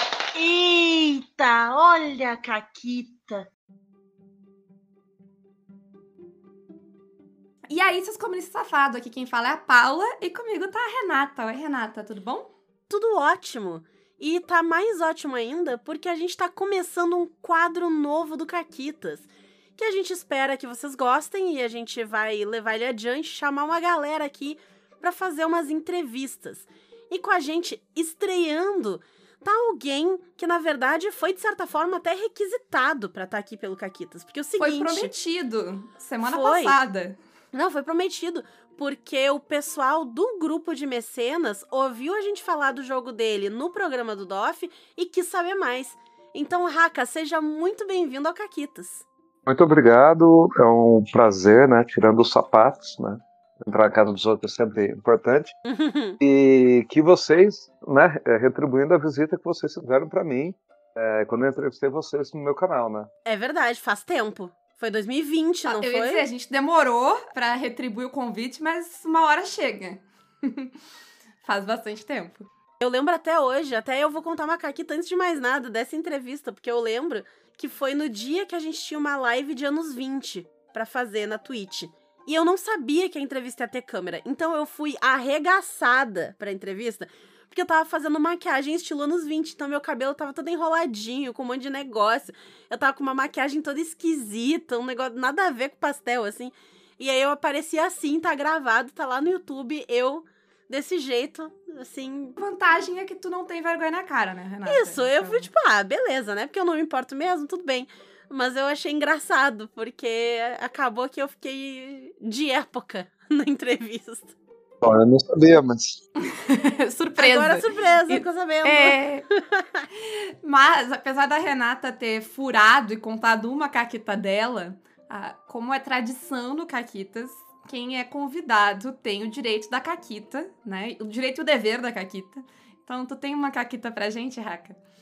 Caquita, olha a Caquita. E aí, seus comunistas safados, aqui quem fala é a Paula e comigo tá a Renata. Oi, Renata, tudo bom? Tudo ótimo. E tá mais ótimo ainda porque a gente tá começando um quadro novo do Caquitas, que a gente espera que vocês gostem e a gente vai levar ele adiante, chamar uma galera aqui para fazer umas entrevistas. E com a gente estreando tá alguém que na verdade foi de certa forma até requisitado para estar tá aqui pelo Caquitas, porque o seguinte, foi prometido semana foi, passada. Não, foi prometido, porque o pessoal do grupo de mecenas ouviu a gente falar do jogo dele no programa do DOF e quis saber mais. Então, Raka, seja muito bem-vindo ao Caquitas. Muito obrigado, é um prazer, né? Tirando os sapatos, né? Entrar na casa dos outros é sempre importante. e que vocês, né, é, retribuindo a visita que vocês fizeram para mim é, quando eu entrevistei vocês no meu canal, né? É verdade, faz tempo. Foi 2020, ah, não eu foi? Ia dizer, a gente demorou para retribuir o convite, mas uma hora chega. Faz bastante tempo. Eu lembro até hoje, até eu vou contar uma caquita antes de mais nada dessa entrevista, porque eu lembro que foi no dia que a gente tinha uma live de anos 20 para fazer na Twitch. E eu não sabia que a entrevista ia ter câmera. Então eu fui arregaçada pra entrevista porque eu tava fazendo maquiagem estilo anos 20, então meu cabelo tava todo enroladinho, com um monte de negócio. Eu tava com uma maquiagem toda esquisita, um negócio nada a ver com pastel, assim. E aí eu aparecia assim, tá gravado, tá lá no YouTube, eu desse jeito, assim. Vantagem é que tu não tem vergonha na cara, né, Renata? Isso, eu fui tipo, ah, beleza, né? Porque eu não me importo mesmo, tudo bem. Mas eu achei engraçado, porque acabou que eu fiquei de época na entrevista. Bom, eu não sabia, mas. surpresa. Agora surpresa, ficou sabendo. É... mas, apesar da Renata ter furado e contado uma caquita dela, como é tradição no Caquitas, quem é convidado tem o direito da caquita, né? O direito e o dever da caquita. Então, tu tem uma caquita pra gente, Raca?